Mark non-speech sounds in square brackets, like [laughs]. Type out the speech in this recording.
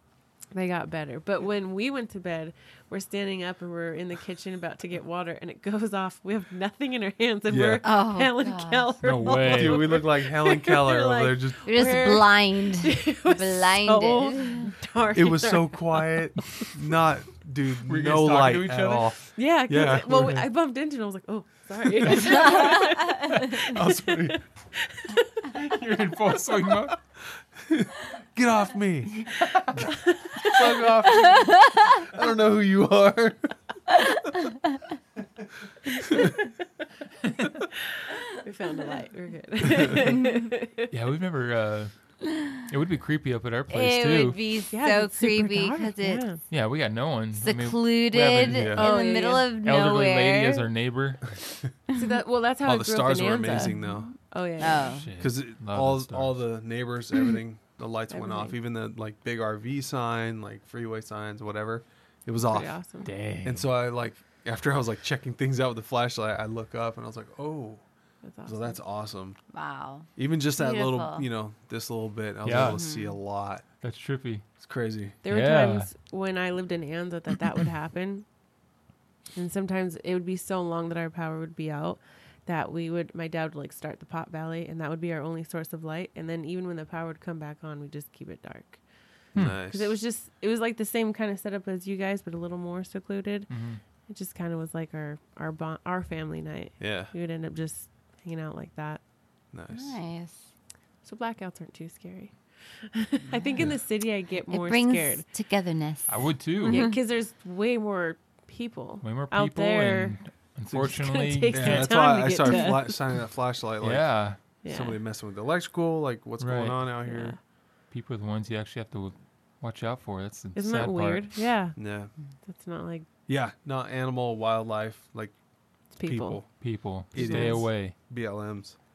they got better. But when we went to bed, we're standing up and we're in the kitchen about to get water, and it [laughs] goes off. We have nothing in our hands, and Yeah. we're Oh, Helen gosh. Keller. No [laughs] way. Dude, we look like Helen Keller over like- there. Just You're just Where- blind. It was Blinded. So dark. it was in our- [laughs] so quiet. Not, dude, Were you guys no talking to light each at [laughs] other? all. yeah. 'cause Yeah. it- well, we- I bumped into it. And I was like, oh, sorry. [laughs] [laughs] I was pretty- [laughs] You're in full swing mode. Get off me! [laughs] Fuck off! me. I don't know who you are. we found a light. We're [laughs] good. Yeah, we've never. Uh, it would be creepy up at our place it too. would be [laughs] Yeah, so it's super creepy dark, because it's yeah. yeah, we got no one. I mean, secluded yeah. in Oh, the yeah, middle yeah. of uh, elderly nowhere. lady as our neighbor. See that? Well, that's how All I Oh, the grew stars up in were Anza. amazing though, Mm-hmm. Oh yeah. yeah. oh, Shit. because Love all the all the [clears throat] neighbors, everything, the lights went off. Everything. Even the like big RV sign, like freeway signs, whatever, it Oh. was off. Pretty awesome. Dang. And so I like after I was like checking things out with the flashlight, I look up and I was like, oh, That's so awesome. that's awesome. Oh, wow. Even just that little, Beautiful. you know, this little bit, I was Yeah. able to see Mm-hmm. a lot. That's trippy. It's crazy. There were Yeah. times when I lived in Anza that that would happen, and sometimes it would be so long that our power would be out that we would my dad would like start the pot valley and that would be our only source of light and then even when the power would come back on we just keep it dark Hmm. Nice. because it was just it was like the same kind of setup as you guys but a little more secluded Mhm. it just kind of was like our our bon- our family night yeah, we would end up just hanging out like that nice. Nice. so blackouts aren't too scary [laughs] i think in the city i get more it brings Mm-hmm. scared [laughs] togetherness. I would too. Yeah, because there's way more people. Way more people. Mm-hmm. out there. And unfortunately, take- Yeah, Yeah. that's Time why to I get started to- fla- shining that flashlight. Like, yeah, yeah. somebody messing with the electrical, like what's going Right. on out Yeah. here. people are the ones you actually have to watch out for. That's the Isn't sad that part. weird? Yeah, Yeah. that's not like Yeah, not animal, wildlife, like it's people. people. People, It stay is. away. [laughs] BLMs.